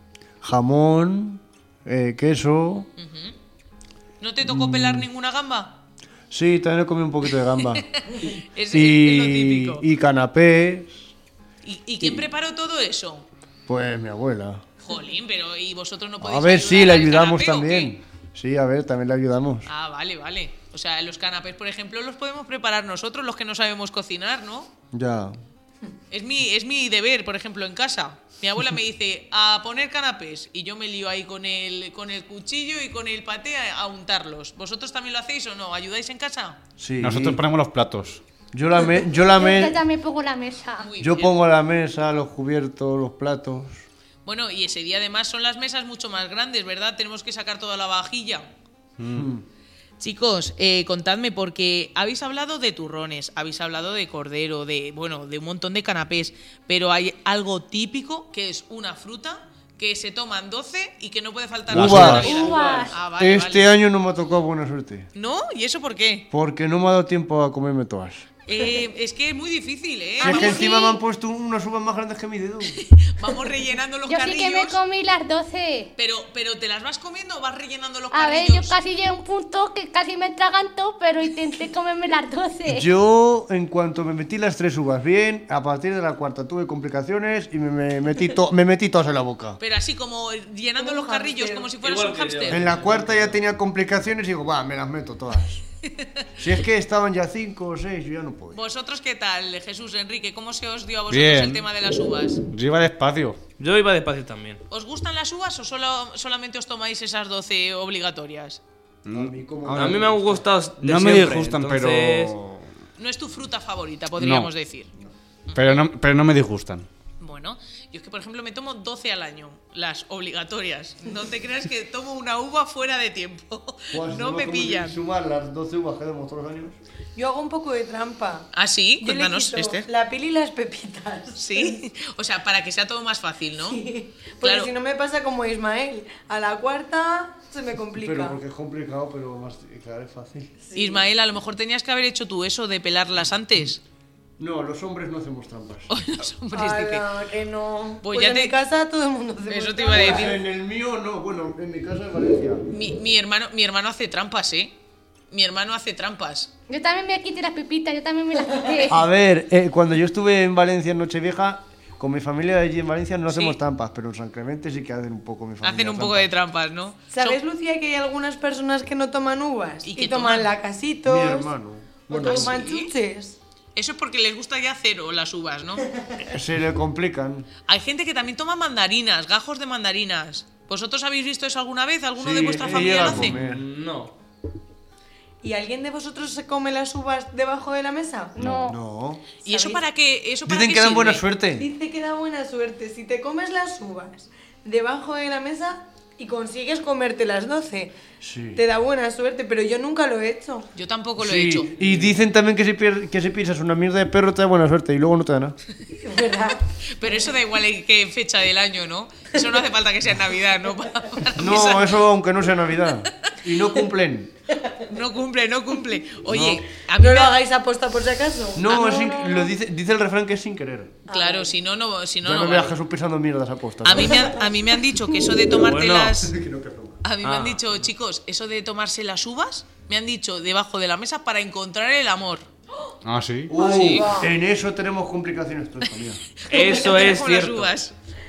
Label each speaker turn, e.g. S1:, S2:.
S1: jamón, eh, queso.
S2: ¿No te tocó pelar ninguna gamba?
S1: Sí, también comí un poquito de gamba.
S2: Es, es lo
S1: y,
S2: típico.
S1: y canapés,
S2: ¿Y- ¿Y quién preparó todo eso?
S1: pues mi abuela.
S2: Jolín, pero ¿y vosotros no podéis
S1: A ver, sí, le
S2: ayudar al
S1: ayudamos
S2: canapé o
S1: también.
S2: qué?
S1: Sí, a ver, también le ayudamos.
S2: Ah, vale, vale. O sea, los canapés, por ejemplo, los podemos preparar nosotros, los que no sabemos cocinar, ¿no?
S1: Ya.
S2: Es mi, es mi deber, por ejemplo, en casa. Mi abuela me dice, a poner canapés. Y yo me lío ahí con el, con el cuchillo y con el paté a, a untarlos. ¿Vosotros también lo hacéis o no? ¿Ayudáis en casa?
S1: Sí.
S3: Nosotros ponemos los platos.
S1: Yo la me- yo la me-
S4: Yo también pongo la mesa.
S2: Muy
S1: yo
S2: bien.
S1: pongo la mesa, los cubiertos, los platos.
S2: Bueno, y ese día además son las mesas mucho más grandes, ¿verdad? Tenemos que sacar toda la vajilla.
S1: Hmm.
S2: Chicos, eh, contadme, porque habéis hablado de turrones, habéis hablado de cordero, de, bueno, de un montón de canapés, pero hay algo típico que es una fruta que se toman 12 y que no puede faltar
S3: Las
S2: nunca en
S1: uvas.
S2: la vida.
S4: Uvas.
S2: Ah, vale,
S1: este
S2: vale.
S1: año no me ha tocado buena suerte.
S2: ¿No? ¿Y eso por qué?
S1: Porque no me ha dado tiempo a comerme todas.
S2: Eh, es que es muy difícil, ¿eh?
S1: Si es que
S4: mí sí.
S1: encima me han puesto unas uvas más grandes que mi dedo.
S2: Vamos rellenando los
S4: Yo sí
S2: carrillos.
S4: que me comí las 12.
S2: pero, pero ¿te las vas comiendo o vas rellenando los
S4: A ver,
S2: carrillos?
S4: yo casi llegué a un punto que casi me traganto, pero intenté comerme las 12.
S1: Yo, en cuanto me metí las tres uvas bien, a partir de la cuarta tuve complicaciones y me, me metí, to- me metí todas en la boca.
S2: Pero así como eh, llenando
S5: Como
S2: los
S5: un
S2: carrillos,
S5: hámster.
S2: como si fueras un
S6: Igual que yo.
S1: En
S2: hámster.
S1: la cuarta ya tenía complicaciones y digo, va, me las meto todas. Si es que estaban ya cinco o seis, yo ya no puedo.
S2: ¿Vosotros qué tal, Jesús, Enrique? ¿Cómo se os dio a vosotros
S3: Bien.
S2: el tema de las uvas?
S3: Yo iba despacio.
S6: Yo iba despacio también.
S2: ¿Os gustan las uvas o solo, solamente os tomáis esas 12 obligatorias?
S6: a mí me han gustado. de
S3: No me
S6: siempre,
S3: disgustan,
S6: entonces-
S3: pero.
S2: No es tu fruta favorita, podríamos
S3: No.
S2: decir.
S3: Pero no, pero no me disgustan.
S2: Bueno, yo es que, por ejemplo, me tomo 12 al año, las obligatorias. No te creas que tomo una uva fuera de tiempo.
S1: Pues
S2: No me pillan.
S1: sumar las 12 uvas que demos todos los años.
S5: Yo hago un poco de trampa.
S2: Ah, sí,
S5: Yo le
S2: cuéntanos,
S5: quito
S2: este.
S5: la piel y las pepitas.
S2: Sí, o sea, para que sea todo más fácil, ¿no?
S5: Porque
S2: Claro.
S5: si no me pasa como Ismael, a la cuarta se me complica.
S1: Pero porque es complicado, pero más, claro, es fácil.
S2: Ismael, a lo mejor tenías que haber hecho tú eso de pelarlas antes.
S1: No, los hombres no hacemos trampas.
S2: Los hombres dicen.
S5: Ala, que no.
S2: Pues
S5: Pues,
S2: ya
S5: en
S2: te-
S5: mi casa todo el mundo hace
S2: Eso te iba a
S5: trampa.
S2: decir.
S1: En el mío no, bueno, en mi casa de Valencia.
S2: Mi, mi hermano, mi hermano hace trampas, ¿eh? Mi hermano hace trampas.
S4: Yo también me quité las pepitas, yo también me las quité.
S2: Ah.
S1: A ver, eh, cuando yo estuve en Valencia en Nochevieja, con mi familia de allí en Valencia no hacemos
S2: Sí.
S1: trampas, pero en San Clemente sí que hacen un poco mi familia.
S2: Hacen un
S1: trampa.
S2: poco de trampas, ¿no?
S5: ¿Sabes,
S2: Son-
S5: Lucía, que hay algunas personas que no toman uvas?
S2: ¿Y
S5: Y,
S2: qué
S5: toman,
S2: toman?
S5: lacasitos.
S1: Mi hermano.
S5: O
S1: Bueno,
S5: toman
S2: ¿sí?
S5: chuches.
S2: Eso es porque les gusta ya cero las uvas, ¿no?
S1: se le complican.
S2: Hay gente que también toma mandarinas, gajos de mandarinas. ¿Vosotros habéis visto eso alguna vez? ¿Alguno de
S1: Sí,
S2: vuestra
S1: he
S2: familia
S1: llegado
S2: lo
S1: a
S2: hace?
S1: comer.
S3: Eh.
S6: No.
S5: ¿Y alguien de vosotros se come las uvas debajo de la mesa?
S4: No.
S1: No.
S2: ¿Y eso
S5: ¿Sabéis?
S2: para qué? Eso para
S1: Dicen
S2: qué
S1: que dan
S2: sirve?
S1: buena suerte.
S5: Dice que da buena suerte. Si te comes las uvas debajo de la mesa y consigues comerte las 12,
S1: Sí.
S5: te da buena suerte, pero yo nunca lo he hecho.
S2: Yo tampoco lo
S1: Sí,
S2: he hecho.
S1: Y dicen también que si, pier- que si piensas una mierda de perro te da buena suerte y luego no te da nada.
S5: Es verdad.
S2: Pero eso da igual en qué fecha del año, ¿no? Eso no hace falta que sea en Navidad, ¿no? Para- para
S1: No, eso aunque no sea Navidad. Y no cumplen.
S2: No cumple, no cumple. Oye, a mí
S5: ¿No
S2: me
S5: lo
S2: ha-
S5: hagáis aposta por si acaso?
S1: No,
S2: Ah,
S1: es sin- Lo dice, dice el refrán que es sin querer.
S5: Ah,
S2: Claro, si no, no, si no,
S1: ya
S2: no
S1: no veas
S2: vale.
S1: Jesús pisando mierdas apostas.
S2: A mí, me han, a mí me han dicho que eso de tomarte
S6: Bueno.
S2: las... A mí me han
S6: Ah.
S2: dicho, chicos, eso de tomarse las uvas, me han dicho debajo de la mesa para encontrar el amor.
S3: Ah, sí.
S1: Uh, En eso tenemos complicaciones todos, María.
S6: Eso
S2: Te
S6: es
S2: dejo las
S6: cierto.
S2: uvas.
S5: Ah,